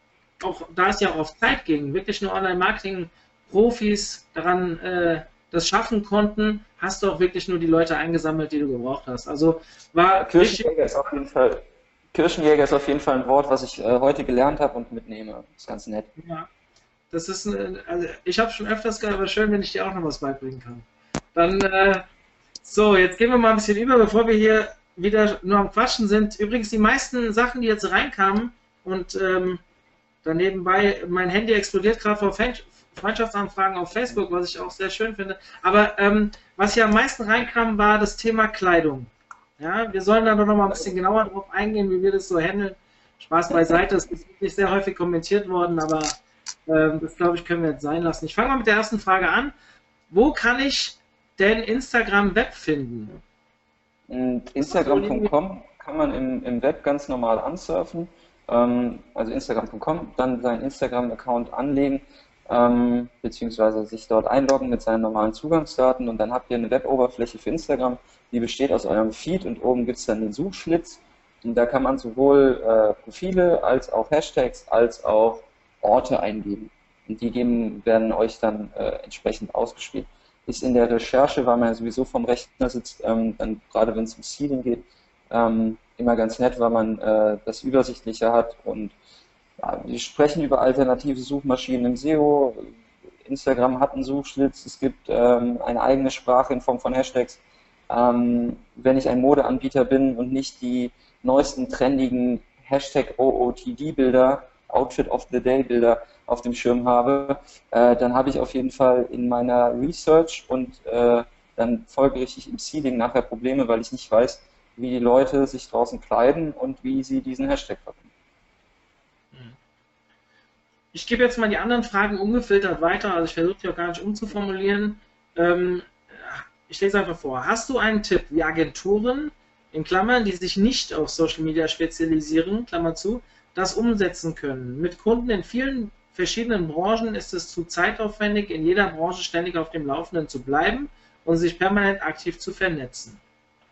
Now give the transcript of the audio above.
auch da es ja auch auf Zeit ging, wirklich nur Online-Marketing-Profis daran äh, das schaffen konnten, hast du auch wirklich nur die Leute eingesammelt, die du gebraucht hast. Also war Kirchenjäger ist auf jeden Fall Kirchenjäger ist auf jeden Fall ein Wort, was ich äh, heute gelernt habe und mitnehme. Das ist ganz nett. Ja, das ist, also ich habe schon öfters gehört, aber schön, wenn ich dir auch noch was beibringen kann. Dann, äh, so, jetzt gehen wir mal ein bisschen über, bevor wir hier wieder nur am Quatschen sind. Übrigens, die meisten Sachen, die jetzt reinkamen und ähm, dann nebenbei, mein Handy explodiert gerade vor Freundschaftsanfragen auf Facebook, was ich auch sehr schön finde. Aber ähm, was hier am meisten reinkam, war das Thema Kleidung. Ja, wir sollen da noch mal ein bisschen genauer drauf eingehen, wie wir das so handeln. Spaß beiseite, es ist wirklich sehr häufig kommentiert worden, aber ähm, das glaube ich können wir jetzt sein lassen. Ich fange mal mit der ersten Frage an. Wo kann ich denn Instagram Web finden? Instagram.com kann man im, im Web ganz normal ansurfen, ähm, also Instagram.com, dann seinen Instagram-Account anlegen, ähm, beziehungsweise sich dort einloggen mit seinen normalen Zugangsdaten und dann habt ihr eine Web-Oberfläche für Instagram, die besteht aus eurem Feed und oben gibt es dann den Suchschlitz und da kann man sowohl äh, Profile als auch Hashtags als auch Orte eingeben. Und die geben, werden euch dann äh, entsprechend ausgespielt. Ist in der Recherche, weil man ja sowieso vom Rechner sitzt, ähm, dann gerade wenn es um Seeding geht, ähm, immer ganz nett, weil man äh, das übersichtlicher hat. Und wir sprechen über alternative Suchmaschinen im SEO. Instagram hat einen Suchschlitz, es gibt ähm, eine eigene Sprache in Form von Hashtags. Ähm, wenn ich ein Modeanbieter bin und nicht die neuesten trendigen Hashtag OOTD-Bilder, Outfit of the Day-Bilder auf dem Schirm habe, äh, dann habe ich auf jeden Fall in meiner Research und äh, dann folgerichtig im Seeding nachher Probleme, weil ich nicht weiß, wie die Leute sich draußen kleiden und wie sie diesen Hashtag verwenden. Ich gebe jetzt mal die anderen Fragen ungefiltert weiter, also ich versuche die auch gar nicht umzuformulieren. Ähm, ich lese einfach vor. Hast du einen Tipp, wie Agenturen in Klammern, die sich nicht auf Social Media spezialisieren, Klammer zu, das umsetzen können. Mit Kunden in vielen verschiedenen Branchen ist es zu zeitaufwendig, in jeder Branche ständig auf dem Laufenden zu bleiben und sich permanent aktiv zu vernetzen.